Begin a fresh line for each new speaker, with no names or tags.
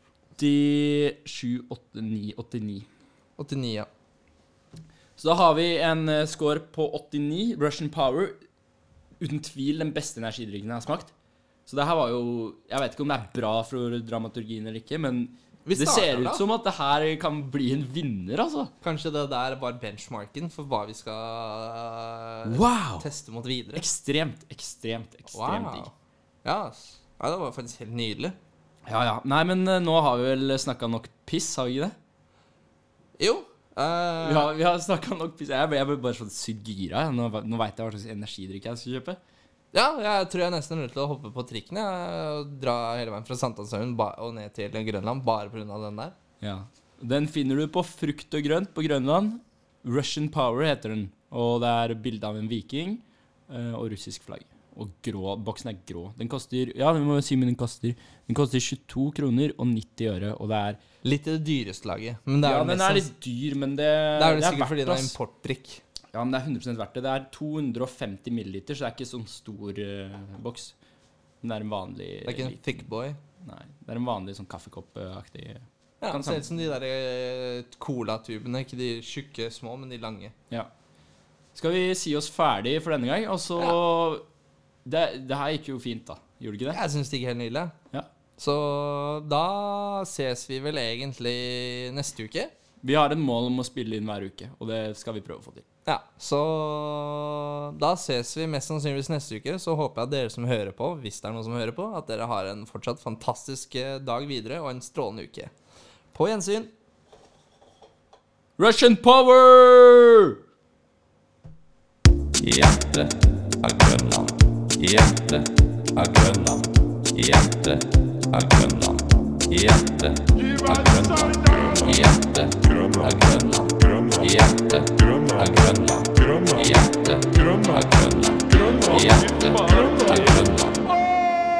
89, 89.
89, ja.
Så da har vi en eh, score på 89, Russian Power. Uten tvil den beste energidrikken jeg har smakt. Så det her var jo Jeg vet ikke om det er bra for dramaturgien eller ikke, men
Vi
det
starter
ser ut
da.
som at det her kan bli en vinner, altså.
Kanskje det der var benchmarken for hva vi skal eh,
Wow!
teste mot videre.
Ekstremt, ekstremt, ekstremt digg.
Ja, ass. ja, det var faktisk helt nydelig.
Ja, ja. Nei, men eh, nå har vi vel snakka nok piss, har vi ikke det?
Jo. eh,
Vi har, vi har snakket nok piss. Jeg ble, jeg ble bare sånn sykt gira. jeg. Nå, nå veit jeg hva slags energidrikk jeg skal kjøpe.
ja, jeg tror jeg nesten er nødt til å hoppe på trikken jeg, og dra hele veien fra Sankthanshaugen ba- og ned til Grønland bare pga. den der.
Ja. Den finner du på Frukt og grønt på Grønland. Russian Power heter den. Og det er bilde av en viking eh, og russisk flagg. Og grå, boksen er grå. Den koster ja, vi må jo si men den koster. Den koster 22 kroner og 90 øre. Og det er
Litt i det dyreste laget. Men det er,
Ja,
jo
den
mest
er
sanns-
litt dyr, men det,
det er jo sikkert
verdt
fordi det er
oss.
importdrikk.
Ja, men det er 100 verdt det. Det er 250 milliliter, så det er ikke sånn stor eh, boks. Men det er en vanlig
Det er ikke en thick boy.
Nei, det er en vanlig sånn kaffekoppaktig
Ja,
Kan
Ser ut som de der eh, colatubene. Ikke de tjukke små, men de lange.
Ja. Skal vi si oss ferdig for denne gang, og så det, det her gikk jo fint, da. Gjorde det ikke det?
Jeg syns det gikk helt nydelig.
Ja.
Så da ses vi vel egentlig neste uke.
Vi har en mål om å spille inn hver uke, og det skal vi prøve å få til.
Ja, så da ses vi mest sannsynligvis neste uke. Så håper jeg at dere som hører på, hvis det er noen som hører på, at dere har en fortsatt fantastisk eh, dag videre og en strålende uke. På gjensyn.
Russian power!
Hjertet av Grønland. Hjertet av Grønland. Hjertet av Grønland. Hjertet av Grønland. Hjertet av Grønland. Hjertet av Grønland. Hjertet av Grønland. Hjertet av